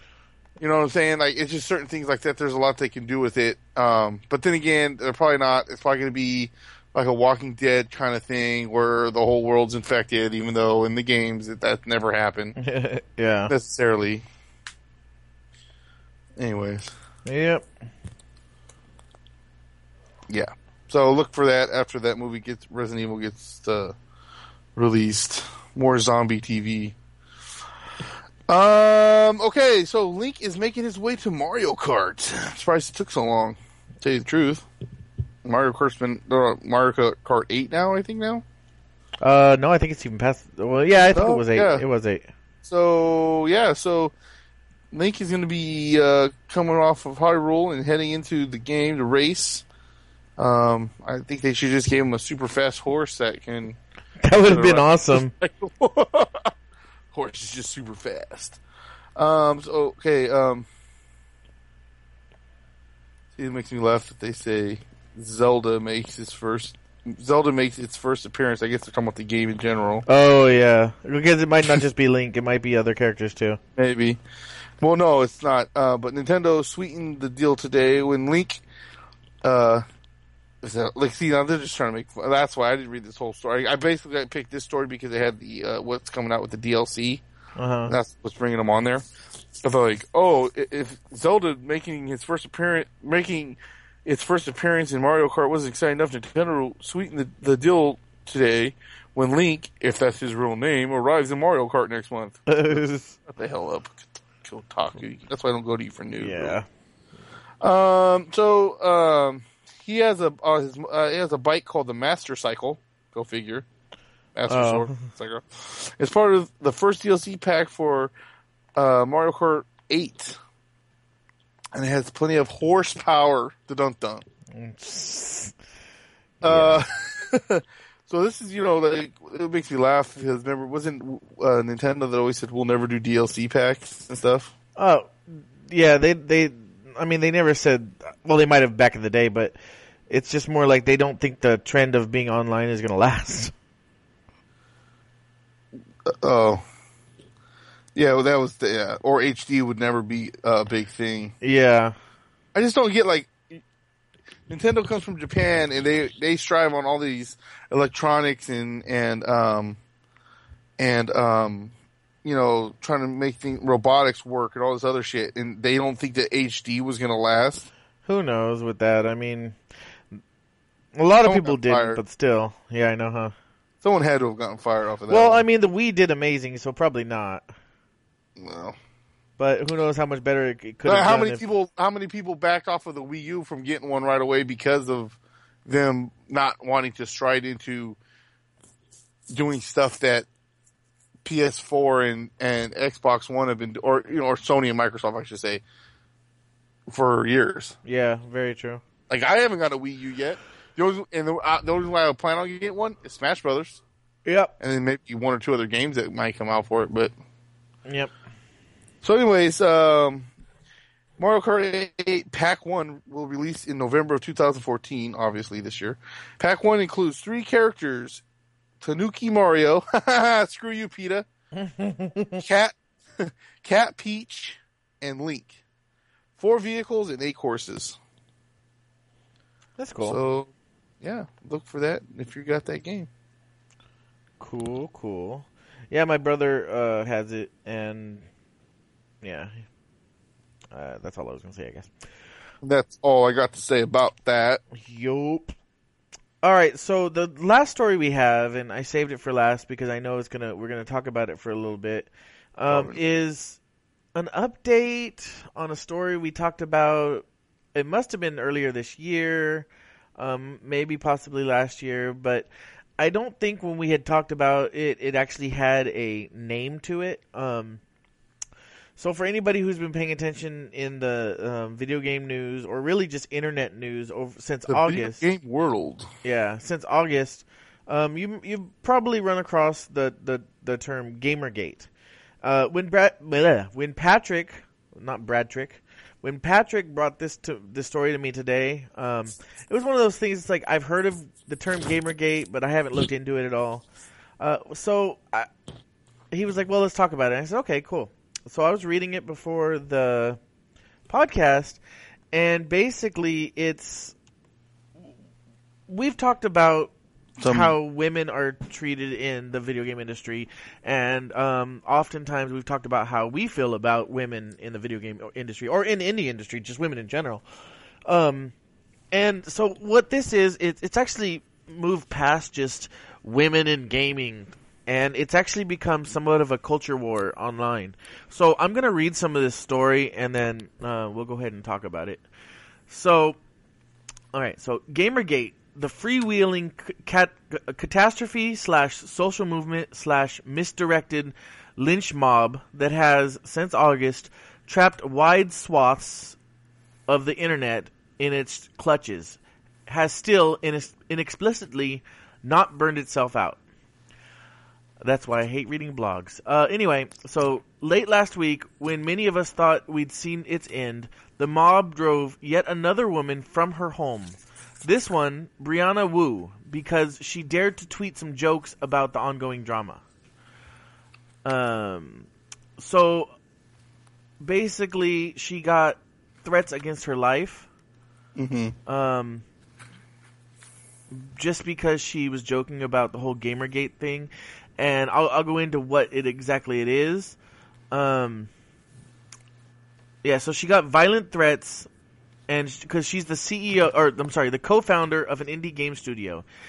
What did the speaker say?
You know what I'm saying? Like it's just certain things like that. There's a lot they can do with it. Um, but then again, they're probably not. It's probably going to be like a Walking Dead kind of thing where the whole world's infected, even though in the games that that never happened yeah. necessarily. Anyways, Yep. yeah. So look for that after that movie gets Resident Evil gets uh, released. More zombie TV. Um. Okay, so Link is making his way to Mario Kart. Surprised it took so long. To tell you the truth, Mario Kart's been uh, Mario Kart eight now. I think now. Uh, no, I think it's even past. Well, yeah, I think Oh, it was eight. yeah. It was eight. So yeah, so Link is going to be uh, coming off of Hyrule and heading into the game to race. Um, I think they should just give him a super fast horse that can. That would have been awesome. horse is just super fast. Um, so okay. Um, see, it makes me laugh that they say Zelda makes its first. Zelda makes its first appearance. I guess they're talking about the game in general. Oh yeah, because it might not just be Link; it might be other characters too. Maybe. Well, no, it's not. Uh, but Nintendo sweetened the deal today when Link. Uh, is that, like, see, now they're just trying to make. Fun. That's why I didn't read this whole story. I basically I picked this story because they had the uh, what's coming out with the DLC. Uh huh. That's what's bringing them on there. I thought like, oh, if Zelda making his first appearance, making its first appearance in Mario Kart wasn't exciting enough, Nintendo sweetened the, the deal today when Link, if that's his real name, arrives in Mario Kart next month. Shut the hell up, Kotaku. That's why I don't go to you for news. yeah. Um. So, um, he has a uh, his, uh, he has a bike called the Master Cycle. Go figure. Master Oh. Sword Cycle. It's part of the first DLC pack for uh, Mario Kart Eight, and it has plenty of horsepower. The Dun dun. Uh, so this is you know like it makes me laugh because remember wasn't uh, Nintendo that always said we'll never do DLC packs and stuff. Oh, yeah. They they. I mean, they never said. Well, they might have back in the day, but it's just more like they don't think the trend of being online is going to last. Oh. Yeah, well, that was the yeah. or HD would never be a big thing. Yeah. I just don't get like Nintendo comes from Japan and they they strive on all these electronics and and um and um you know trying to make things robotics work and all this other shit and they don't think that HD was gonna last. Who knows with that? I mean, a lot of people didn't, fired. but still. Yeah, I know, huh? Someone had to have gotten fired off of that. Well, one. I mean, the Wii did amazing, so probably not. Well. But who knows how much better it could have how many if- people? How many people backed off of the Wii U from getting one right away because of them not wanting to stride into doing stuff that PS4 and and Xbox One have been, or you know, or Sony and Microsoft, I should say, for years. Yeah, very true. Like I haven't got a Wii U yet. The only, and the, uh, the only reason why I plan on getting one is Smash Brothers, Yep. and then maybe one or two other games that might come out for it. But Yep. So, anyways, um, Mario Kart 8 Pack 1 will release in November of 2014, obviously this year. Pack 1 includes three characters Tanuki Mario, screw you, PETA, Cat, Cat Peach, and Link. Four vehicles and eight courses. That's cool. So, yeah, look for that if you got that game. cool, cool. Yeah, my brother uh, has it, and yeah, uh, that's all I was gonna say, I guess. That's all I got to say about that. Yup. All right, so the last story we have, and I saved it for last because I know it's gonna we're gonna talk about it for a little bit, um, is an update on a story we talked about. It must have been earlier this year, um, maybe possibly last year, but I don't think when we had talked about it, it actually had a name to it. Um, so for anybody who's been paying attention in the um, video game news or really just internet news over since The August, game world. yeah, since August, um, you you've probably run across the the, the term GamerGate. Uh, when Brad, when Patrick, not Bradtrick, when Patrick brought this to this story to me today, um, it was one of those things. It's like I've heard of the term GamerGate, but I haven't looked into it at all. Uh, so I, he was like, "Well, let's talk about it." I said, "Okay, cool." So I was reading it before the podcast, and basically, it's we've talked about Some- how women are treated in the video game industry, and um, oftentimes we've talked about how we feel about women in the video game industry or in any industry, just women in general. Um, and so what this is, it, it's actually moved past just women in gaming, and it's actually become somewhat of a culture war online. So I'm gonna read some of this story, and then uh, we'll go ahead and talk about it. So, all right. So GamerGate, the freewheeling cat- catastrophe slash social movement slash misdirected lynch mob that has since August trapped wide swaths of the internet in its clutches, has still inex- inexplicitly not burned itself out. That's why I hate reading blogs. Uh, anyway, so late last week, when many of us thought we'd seen its end, the mob drove yet another woman from her home. This one, Brianna Wu, because she dared to tweet some jokes about the ongoing drama. Um, so basically, she got threats against her life. Mm-hmm. Um, just because she was joking about the whole GamerGate thing, and I'll, I'll go into what it exactly it is. Um, yeah, so she got violent threats, and because she's the CEO, or I'm sorry, the co-founder of an indie game studio,